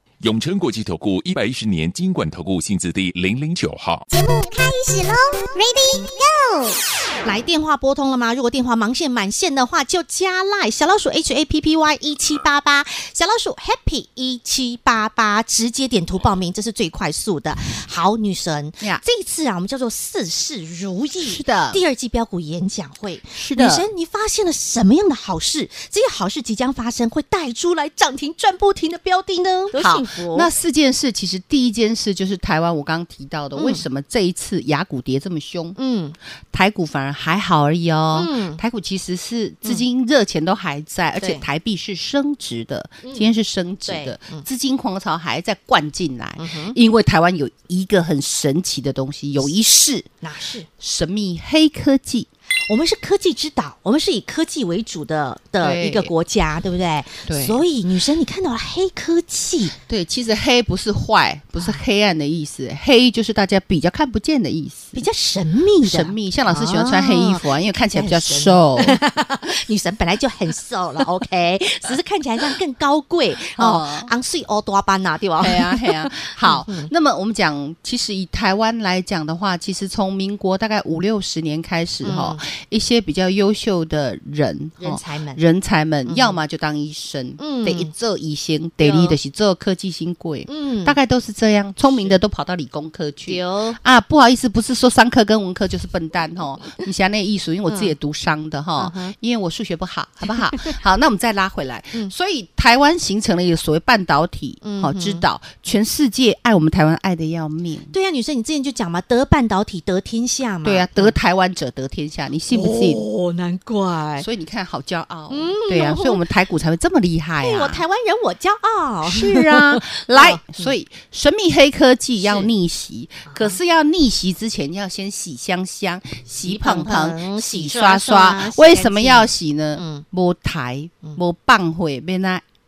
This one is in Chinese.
永诚国际投顾一百一十年金管投顾性质第零零九号。节目开始喽，Ready Go！来电话拨通了吗？如果电话忙线满线的话，就加赖小老鼠 H A P P Y 一七八八，小老鼠 Happy 一七八八，直接点图报名，这是最快速的。好，女神呀这一次啊，我们叫做事事如意，是的第二季标股演讲会，是女神，你发现了什么样的好事？这些好事即将发生，会带出来涨停赚不停的标的呢？多好幸福！那四件事，其实第一件事就是台湾，我刚刚提到的，为什么这一次雅股跌这么凶，嗯，台股反而还好而已哦。嗯台股其实是资金热钱都还在，而且对台币是升值的，今天是升值的，资金狂潮还在灌进来，因为台湾有一个很神奇的东西，有一世哪是？神秘黑科技，我们是科技之岛，我们是以科技为主的的对一个国家，对不对？对所以女神，你看到了黑科技，对，其实黑不是坏，不是黑暗的意思，黑就是大家比较看不见的意思比。较神秘的。神秘，像老师喜欢穿黑衣服啊，因为看起来比较神秘瘦。 女神本来就很瘦 了，OK，只是看起来像更高贵哦哦，昂睡欧多巴呐，对吧？哦对啊，对 啊。好，嗯那么我们讲，其实以台湾来讲的话，其实从民国大概五六十年开始哈，一些比较优秀的人哈嗯人才们人才们，要么就当医生，嗯哦得一做医生，得你的是做科技新贵，嗯大概都是这样。聪明的都跑到理工科去。有啊，不好意思，不是说商科跟文科就是笨蛋哦。你想那艺术，因为我自己也读商的哈、嗯因为我数学不好，好不好？ 好，那我们再拉回来。嗯所以台湾形成了一个所谓半导体好、之岛，全世界爱我们台湾爱的要命。对啊呀、女神，你之前就讲嘛，得半导体得天下嘛，对啊，得台湾者得天下，你信不信？嗯哦，难怪，所以你看，好骄傲哦、对啊，所以我们台股才会这么 厉害对啊！哎我台湾人，我骄傲。是 啊，来哦，所以神秘黑科技要是逆袭，可是啊要逆袭之前要先洗香香、洗捧捧捧捧、洗洗刷刷刷刷。洗为干什么净要洗呢嗯？摸台、摸棒会变那